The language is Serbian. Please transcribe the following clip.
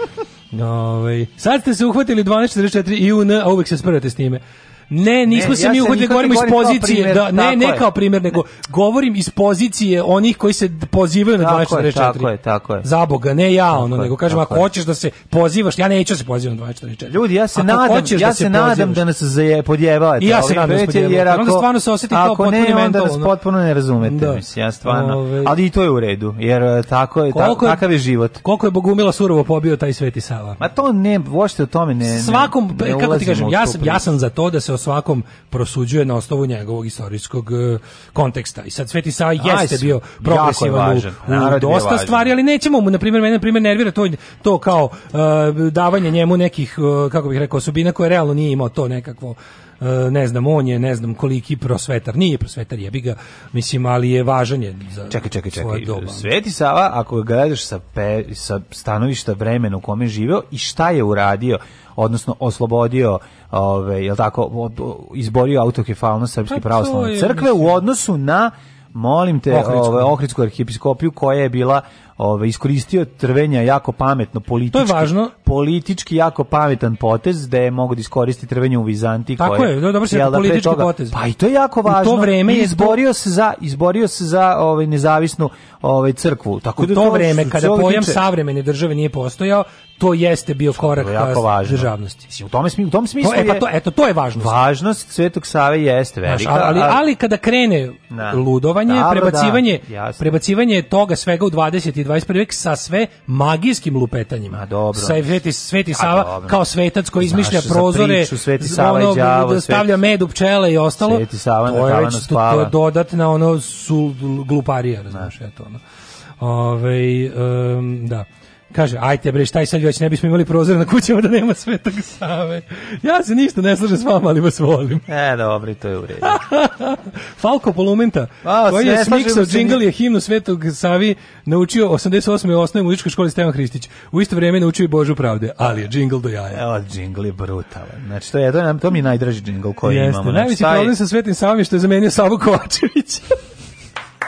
Ovaj, sad ste se uhvatili 1244 IUN, a uvek se sprvate s time. Ne, nismo Ne, se ja mi se uhvatili, nikad govorimo ne iz govorim kao pozicije, primer, da, ne, tako ne je. kao primjer, nego govorim iz pozicije onih koji se d- pozivaju na Tako je, 1244. tako je, tako je. Za Boga, ne ja, ono, je, nego kažem, tako ako je. hoćeš da se pozivaš, ja neću da se pozivam na 1244. Ljudi, ja se Ako nadam, hoćeš ja da se nadam pozivaš- da nas zaje, podjevate. I ja se ovim nadam da nas vreće, jer podjevate. ako- Onda stvarno se osjeti kao ako potpuni ne, onda mental, nas ono. potpuno ne razumete, Da. mislim, ja stvarno. Ove- Ali i to je u redu, jer e, tako je, ta, Koliko je- takav je život. Koliko je Bogumila surovo pobio taj Sveti Sava? Ma to ne, uopšte o tome ne... ne- svakom e, ne kako ti ulazimo kažem u ja tu sam priču. ja sam za to da se o svakom prosuđuje na osnovu njegovog istorijskog e, konteksta i sad Sveti Sava jeste s- bio jako je progresivan u- važan. u, Narod je dosta važan. stvari ali nećemo mu na primjer mene na primjer nervira to to kao e, davanje njemu nekih e, kako bih rekao osobina koje realno nije imao to nekakvo e, ne znam, on je, ne znam koliki prosvetar, nije prosvetar, jebi ga, mislim, ali je važan je za Čekaj, čekaj, čekaj. svoje doba. Sveti Sava, ako ga gledaš sa, pe, sa stanovišta vremena u kome je živeo i šta je uradio, odnosno oslobodio, ove, jel tako, od- izborio autokefalnost Pa Srpske to pravoslavne je, crkve u odnosu na molim te, Ohridsku. ove, Ohridsku arhijepiskopiju koja je bila ove, iskoristio trvenja jako pametno politički, važno. politički jako pametan potez da je mogao da iskoristi trvenje u Vizantiji Tako koje, je, da, dobro si rekao, jel da, pre politički toga- potez. Pa i to je jako U to važno. vreme I je to- izborio se za izborio se za ovaj nezavisnu ovaj crkvu. Tako u da to vreme kada što se pojam tiče- savremene države nije postojao, to jeste bio korak To ka je jako važno. državnosti. Mislim, u tome smi- u tom smislu To, e, pa je- to, eto, to je važnost. važnost Svetog Save jeste velika. Znaš, ali, a- ali kada krene Da. ludovanje, Dobro, prebacivanje, da, jasno. prebacivanje toga svega u 20. i 21. vek sa sve magijskim lupetanjima. A, dobro. Sa Sveti, Sveti A, Sava dobro. kao svetac koji Znaš, izmišlja za prozore, priču Sveti Sava i ono, đavo, da stavlja Sveti- med u pčele i ostalo. Sveti Sava na to je tavanu već to, to spava. je dodatna ono su gluparija, razumiješ, eto ono. Ove, em, da. Kaže, ajte bre, šta je sad već, ne bismo imali prozore na kućama da nema svetog Save. Ja se ništa ne slažem s vama, ali vas volim. E, dobro, i to je u redu. Falko Polumenta, A, koji sve je slažemo smiksao se mi. džingl je himnu Svetog Savi naučio 88. u osnovnoj muzičkoj školi Stevan Hristić. U isto vrijeme naučio i Božu pravde, ali je džingl do jaja. Evo, džingl je brutalan. Znači, to, je, to, je nam- to mi je najdraži džingl koji Jeste, imamo. Znači, najveći taj- problem sa Svetim Savom je što je zamenio Savu Kovačevića.